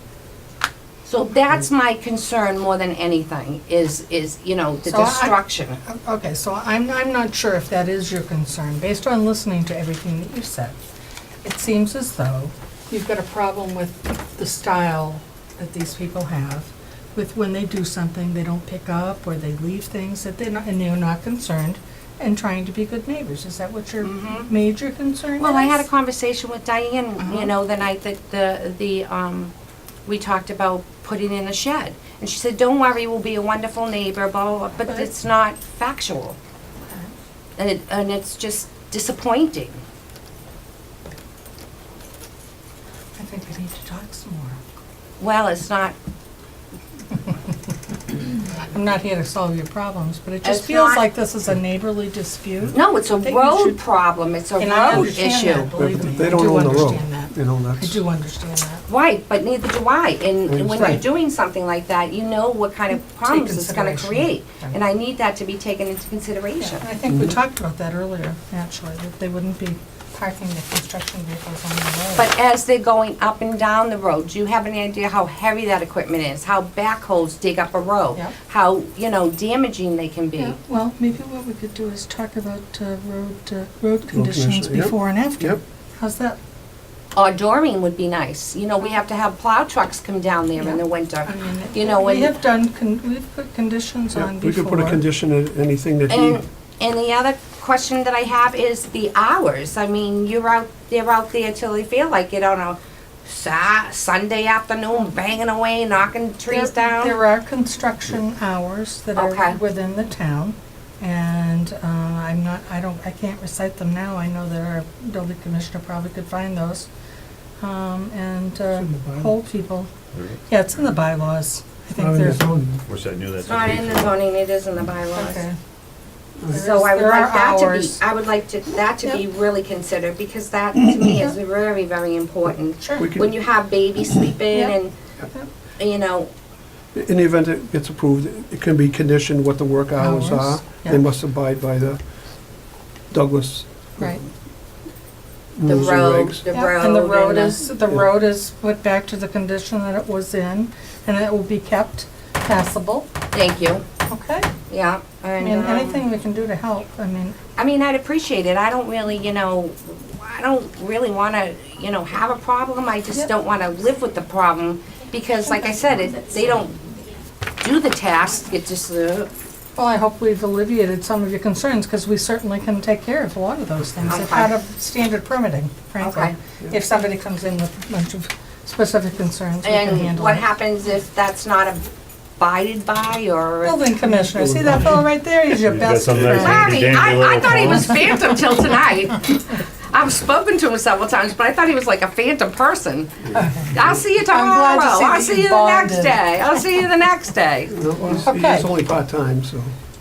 So that's my concern more than anything, is, is, you know, the So I- destruction. Okay, so I'm, I'm not sure if that is your concern, based on listening to everything that you've said. It seems as though you've got a problem with the style that these people have, with when they do something, they don't pick up, or they leave things that they're not, and they're not concerned, and trying to be good neighbors. Is that what your major concern is? Mm-hmm. Well, I had a conversation with Diane, you know, the night that the, the, um, we talked about putting in a shed. And she said, don't worry, we'll be a wonderful neighbor, blah, blah, blah, but Right. it's not factual. And it, and it's just disappointing. I think we need to talk some more. Well, it's not, I'm not here to solve your problems, but it just It's feels not- like this is a neighborly dispute. no, it's a That you road should- problem, it's a And I road understand that, issue. believe me. They I don't do own the road, understand that. you know, I that's, do understand that. Right, but neither do I, and when you're Right. doing something like that, you know what kind of problems it's gonna consideration. create. Right. And I need that to be taken into consideration. I think we talked about that earlier, actually, that they wouldn't be parking the construction vehicles on the road. But as they're going up and down the road, do you have any idea how heavy that equipment is? How backhoes dig up a road? Yeah. How, you know, damaging they can be? Yeah, well, maybe what we could do is talk about uh, road, uh, road conditions conditions, yep, before and after. yep. How's that? Or dooring would be nice. You know, we have to have plow trucks come down there in Yeah. the winter. I mean, it- You know, We and, have done, con- we've put conditions yeah, on we before. could put a condition in anything that he, and, and the other question that I have is the hours. I mean, you're out, they're out there till they feel like it on a Sa- Sunday afternoon, banging away, knocking trees There- down. There are construction hours that Okay. are within the town, and uh, I'm not, I don't, I can't recite them now. I know that our building commissioner probably could find those. Um, And uh, in the bylaws. poll people, yeah, it's in the bylaws. I not think in the there's. zone. Wish I knew that. It's not in the zoning, it is in the bylaws. Okay. So I would There are like that to be, hours. I would like to, that to be really considered, because that to me is very, very important. Sure. We When could, you have babies sleeping Yeah. and, you know, in the event it gets approved, it can be conditioned what the work hours Hours, are. They yeah. must abide by the Douglas Right. the rules and road, regs. the Yeah, road. And the road and the- is, the Yeah. road is put back to the condition that it was in, and it will be kept passable. Thank you, Okay. yeah. I And, mean, um, anything we can do to help, I mean, I mean, I'd appreciate it. I don't really, you know, I don't really want to, you know, have a problem. I just Yep. don't want to live with the problem, because like I said, it- they don't do the task, it just, uh, Well, I hope we've alleviated some of your concerns, because we certainly can take care of a lot of those things. If Okay. out of standard permitting, Okay. frankly. If somebody comes in with a bunch of specific concerns, we can And handle what it. happens if that's not abided by or? Building commissioner, see that fellow right there? He's your He's got best something that's- friend. Larry, I, I thought he was phantom till tonight. I've spoken to him several times, but I thought he was like a phantom person. I'll see you I'm glad tomorrow, to see I'll that see you you the next bonded. day, I'll see you the next day. No, he's- Okay. He's only part-time, so,